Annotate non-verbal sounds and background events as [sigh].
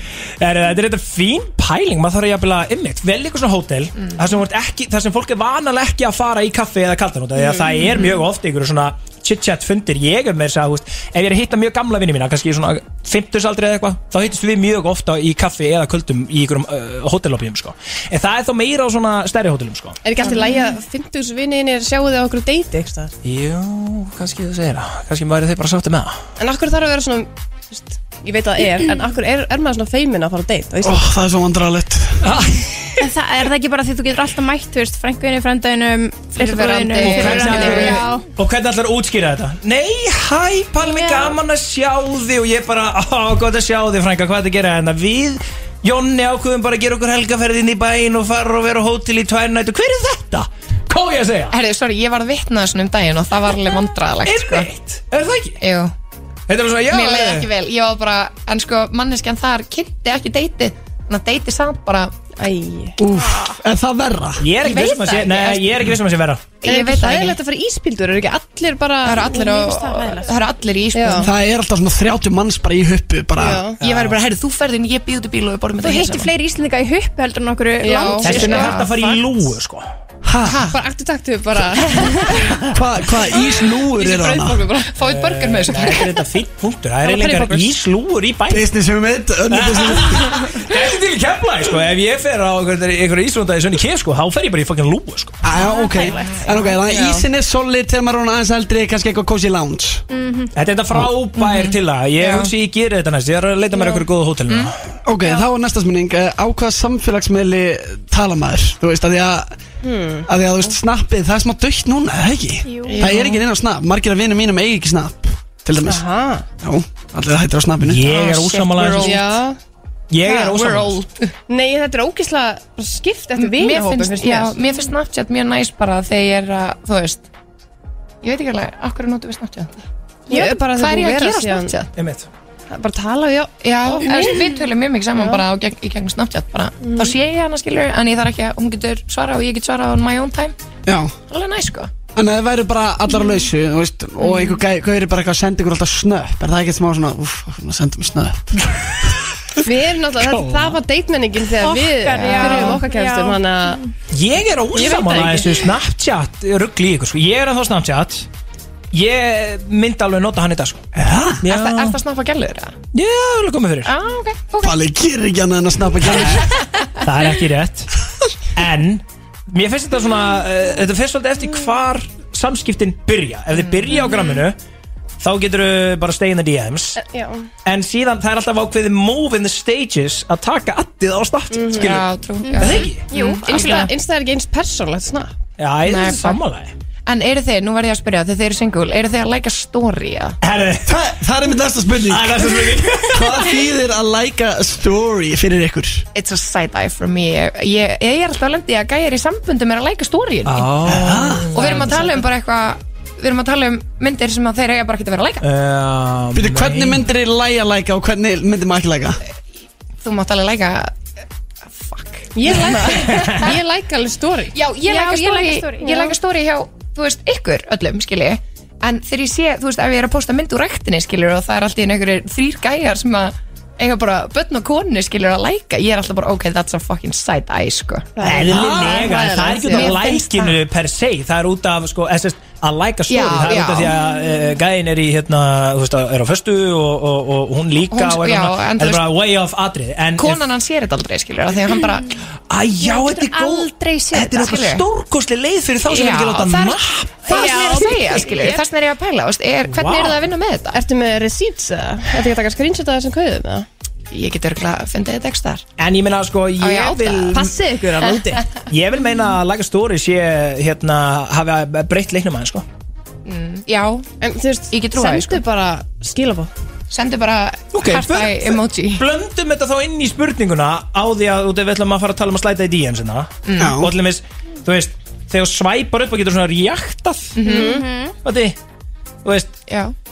Er, þetta er þetta fín pæling, maður þarf jafnvel að ymmit, vel eitthvað svona hótel Mm. þar, sem þú ert ekki, þar sem fólk er vanalega ekki að fara í kaffi eða kaldanóta mm. því að það er mjög oft einhverju svona chit-chat fundir ég er með þess að, þú veist, ef ég er að hitta mjög gamla vinni mína, kannski svona 50 eða eitthvað, þá hittist við mjög ofta í kaffi eða kvöldum í einhverjum uh, hótellopjum sko. en það er þá meira á svona stærri hótelum sko. Er ekki alltaf lægi að 50 vinninir sjáu þið á okkur deiti eitthvað staðar? Jú, kannski þú segir það kannski væri þeir bara sátti með það En akkur þarf að vera svona þú veist, Ég veit að það er En akkur er, er maður svona feimin að fara á date á Ó, Íslandi? það er svo vandrarlegt Ah, En það er það ekki bara því þú getur alltaf mætt, þú veist, frænguðinu, frændaðinum, Fyrrverandi. fyrrverðinu, fyrrverðinu, Hvernig- já. Og hvernig ætlar að útskýra þetta? Nei, hæ, Palmi, gaman að sjá þig og ég bara, á, gott að sjá þig, frænka, hvað er að gera hérna? Við, Jonni, ákveðum bara að gera okkur helgaferðin í bæinn og fara og vera á hótel í tvær nættu. Hver er þetta? Hvað á ég að segja? Herðu, sorry, ég var að vitna þessum um daginn og það var alveg vandræðalegt sko. Er það ekki? Jú Þetta er svona, já, Mér leiði eh. ekki vel, ég var bara En sko, manneskjan þar kynnti ekki deiti Þannig að deiti samt bara Æ Úf, er það verra? Ég Ég er ekki veit viss um að það sé, ekki, nei, sko. ég er ekki viss um að sé vera. En Ég er veit það ekki hlægilegt að fara í íspildur, eru ekki allir bara Það eru allir á- það eru allir í ísbjörn. Það er alltaf svona 30 manns bara í huppu bara. Ég væri bara, herru, þú ferðin, ég býð út í bíl og við borum Þú hittir fleiri íslendinga í huppu heldur en okkur sko. Já. langt. Þess vegna er hægt að fara í lúu, sko. Hæ? Bara aktu taktu bara [laughs] Hvað hva íslúur Ísi eru hana? brauðbólgu bara Fá eitt börgar með Það er þetta fýtt punktur, það er Já, eiginlega engar penningpoppers. íslúur í bæinn. Business um eitt, önnur business [laughs] Það er til í keflaði, sko, ef ég fer á einhverja íslúndaði sönni kef, sko, þá fer ég bara í fucking lúu, sko. Ah, Já, ok En ok, þannig að ísin er solid þegar maður er orðinn aðeins eldri kannski eitthvað cozy lounge Mm. Þetta er þetta frábær Mhm. til að Ég hugsi ég gerir þetta næst Ég er að leita mér einhverju góða hótel núna. Mhm. Ok, þá er næsta smynning á hvaða samfélagsmiðli tala maður Þú veist, að því að, að, því að þú veist, snappið, það er smá dögt núna, er það ekki? Hmm. Jú. Það er ekki neina á snapp, margir af vinum mínum eigi ekki snapp Til dæmis, Aha já, allir það hættir á snappinu Ég Oh, er ósammála þessu. Já Ég er Ha, we're ósammála old. Nei, þetta er ógeðslega skipt eftir mér vinahópum finnst, já, mér finnst Snapchat mjög næs bara þegar ég er að, þú veist Ég veit ekki alveg, af hverju notum við Snapchat? Ég- bara hvað er þegar ég hún að vera gera á síðan- Snapchat? Einmitt. Bara tala, já Já, Ó, eða, mm. við tölum mjög mikið saman Já. bara á gegn, í gegnum Snapchat bara. Þá sé ég hana skilur, en ég þarf ekki að hún getur svarað og ég get svarað on my own time Já Alveg næ sko Þannig að það væri bara allar á lausu þú veist, og Mm. einhver gæ- gaur er bara eitthvað að senda ykkur alltaf snöpp Er það ekki smá svona, uff, senda mér snöpp Við erum náttúrulega, það, það var deitmenningin þegar við Okkar, já. byrjuðum okkar kæmstum Já. Þannig að Ég er Ég veit ósamála það ekki. þessu Snapchat ruggli í ykkur sko. Ég er að þá Snapchat Ég myndi alveg nota hann í dag sko. Já, Er það að snappa gælur? Já, alveg komið fyrir ah, okay, okay. Palli gerir ekki annað en að snappa gælur [laughs] Það er ekki rétt En Mér finnst þetta svona uh, Þetta finnst svolítið eftir hvar samskiptin byrja Ef þið byrja á gramminu Þá getur þau bara stay in the DMs Eh, Já En síðan það er alltaf ákveðið move in the stages Að taka addið á Snapchat mm, Mhm. já, trú já. Það er ekki Jú, Insta, algjörlega. Insta er ekki eins persónlegt snap Já, ég Nei, er sammálaði En eru þið, nú verð ég að spyrja, þegar þið eru single, eru þið að læka story? eða? Herri, það, það er mitt næsta spurning Það er næsta spurning Hvað þýðir að læka story fyrir ykkur? It's a side eye for me Ég, ég, ég er alltaf að lendi að gæjar í sambundum er að læka story oh. Og við erum að tala um bara eitthvað Við erum að tala um myndir sem að þeir eiga bara ekki að vera að læka Uh, Fyrir hvernig myndir þið læja læka og hvernig myndir maður ekki læka? Þú mátt alveg læka Ég [laughs] læka Ég læka alveg story Já, ég Já, læka ég story, læka story, Ég já. læka story hjá, þú veist, ykkur öllum, skilji En þegar ég sé, þú veist, ef ég er að posta mynd úr rektinni, skilji Og það er alltaf einhverjir þrýr gæjar sem að eiga bara börn og konu, skilji, að læka Ég er alltaf bara, ok, that's a fucking side eye, sko Eðlilega, það er ekki út af lækinu per se Það er út af, sko, eða sérst, að læka story Já, Það er út af já. því að uh, gæin er í, hérna, þú veist, er á föstu og, og, og hún líka Hún- og já, eitthvað svona. en þú Það er bara veist- way off atrið en Konan hann sér þetta aldrei, skilji, þegar hann bara Æ, já, þetta er góð Aldrei séð Þetta er eitthvað stórkosli leið fyrir þá sem Já, er ekki að láta það er- napp Það er sem ég er að Já. segja, skilju, það sem er ég að pæla, veist, er, hvernig Vá. wow. eru það að vinna með þetta? Ertu með receipts eða? Ertu ekki að taka screenshot af þessum kauðum eða? Ég get örgulega að funda þetta ekki þar En ég meina sko, Á, já, ég vil það- Passið ykkur þarna úti. Ég vil meina að Laga Story sé, hérna, hafi breytt leiknum aðeins sko Já, en þú veist, ég get trúa sendu bara skilabó Sendu bara Ok, hjarta blönd- emoji Blöndum þetta þá inn í spurninguna á því að út af við ætlum að fara að tala um að slæta í DM sinna Mm. Já. og allumis, þú veist, þegar þú svæpar upp og getur svona reaktað Mhm. Vati, þú veist Já.